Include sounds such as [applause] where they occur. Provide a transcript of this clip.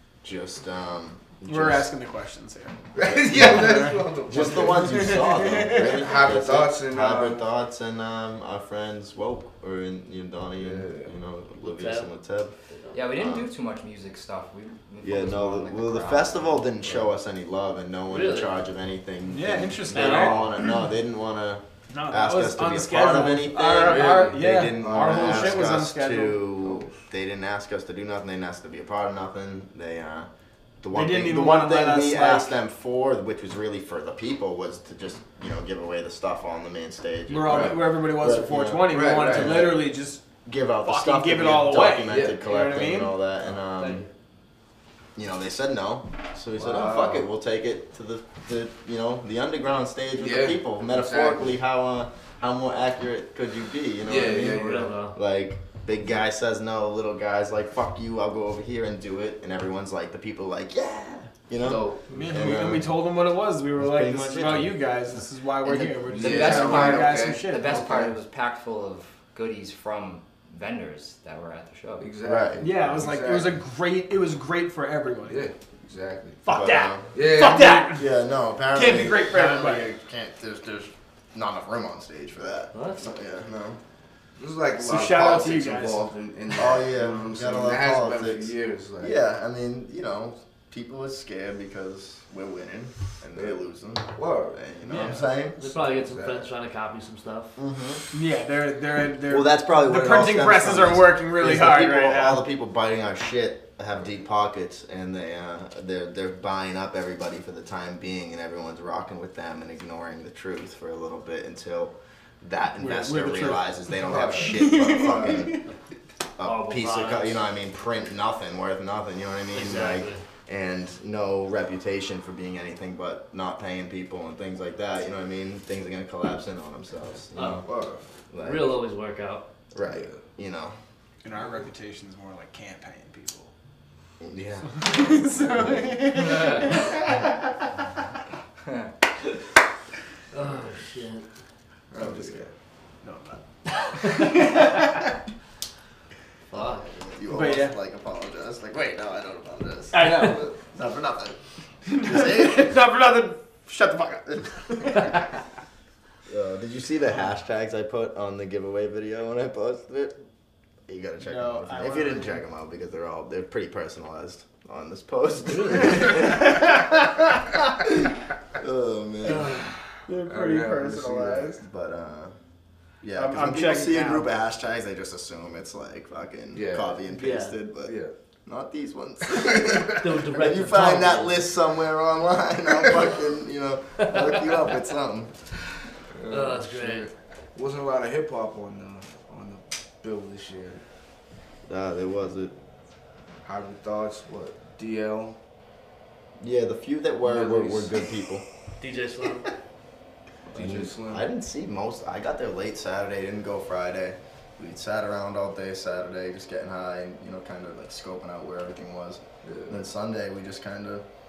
Just um. We're just, asking the questions here. [laughs] yeah, that's what the Just the ones you saw, though. Really. Hybrid That's it. Thoughts and, uh, Hybrid Thoughts and um, our friends Wope or in you know, Donnie and Yeah. you know Oblivious and Lateb. Yeah, we didn't do too much music stuff. We, we Uh-huh. Yeah, focused more no. on, The, like, well, the crowd. festival didn't show us any love, and no one in Really? charge of anything. Yeah, didn't- interesting, They right? don't want to. No, they didn't want to. [laughs] No, ask us to be a part of anything. Our, our, They yeah, didn't our want to whole ask shit was us unscheduled. to. They didn't ask us to do nothing. They didn't ask us to be a part of nothing. They uh, the one didn't thing, even the one wanna let thing we us, like- asked them for, which was really for the people, was to just you know give away the stuff on the main stage. We're all Right. where everybody was Right, for yeah. 420. we Right, wanted right, to right. literally just give out the Fucking stuff, give that it we all away. documented, You Yeah. know what I collected, mean? and all that, and Thank um, you. you know they said no, so we said, Wow. oh fuck it, we'll take it to the, the you know the underground stage with Yeah, the people. Metaphorically, how uh, how more accurate could you be? You know what I Yeah, mean? yeah, For real though. Like big guy says no, little guy's like fuck you, I'll go over here and do it, and everyone's like the people like yeah, you know. So, Man, Yeah. we, and we told them what it was. We were That's like, pretty "This is much it. about you guys. This is why we're And the- here. We're just the trying best to give part- you guys okay. some shit." The best Okay. part, it was packed full of goodies from vendors that were at the show. Right. exactly. Yeah, it was like it was a Exactly. great. It was great for everybody. yeah, exactly. uh, Fuck But, that. um, Yeah, Fuck that. yeah, no. Apparently, Can't be great for apparently everybody. you Can't. There's there's not enough room on stage for that. So, yeah, no. It was like a So lot shout out of to politics you guys. involved in, in Oh, that, yeah, you know what I'm got saying? a lot It of has been politics. for years. Like, Yeah, I mean, you know, people are scared because we're winning and they're losing. Word. And, you know Yeah. what I'm saying? They probably get some friends trying to copy some stuff. Mm. Yeah, they're they're they're. Well, that's probably the what it all printing stems presses from are is- working really is the hard people- right All the now. people biting our shit have deep pockets, and they uh, they're they're buying up everybody for the time being, and everyone's rocking with them and ignoring the truth for a little bit until that we're investor the truth. realizes they don't [laughs] have shit but a fucking a Horrible piece of co- products. you know what I mean print nothing worth nothing you know what I mean Exactly. like and no reputation for being anything but not paying people and things like that you know what I mean things are gonna collapse in on themselves you know Word. like, Real always work out. right you know And our reputation's more like campaign people. [laughs] yeah. [laughs] Oh shit. I'm just kidding. No, I'm not. Fuck. You But almost yeah. like apologize. Like, wait, no, I don't apologize. I know. Not for [laughs] nothing. Just say it. Not for nothing. Shut the fuck up. [laughs] Uh, did you see the hashtags I put on the giveaway video when I posted it? You gotta check No, them I out. If you wanna- didn't check them out, because they're all they're pretty personalized on this post. [laughs] [laughs] oh man. Oh, They're pretty haven't seen that. personalized. But uh. Yeah, I'm- 'cause I'm when people checking see a now. group of hashtags, they just assume it's like fucking Yeah. copy and Yeah. pasted, but Yeah. not these [laughs] ones. They [laughs] were And direct you and find that targeted. list somewhere online, I'll fucking, you know, look you up at something. Oh, that's great. Wasn't a lot of hip hop on the on the bill this year. Nah, there wasn't. Hybrid Thoughts, what DL? Yeah, the few that were were, were good people. DJ [laughs] Slim. DJ Slim. I didn't see most. I got there late Saturday, didn't go Friday. We sat around all day Saturday, just getting high and you know, kind of like scoping out where everything was. And then Sunday, we just kind of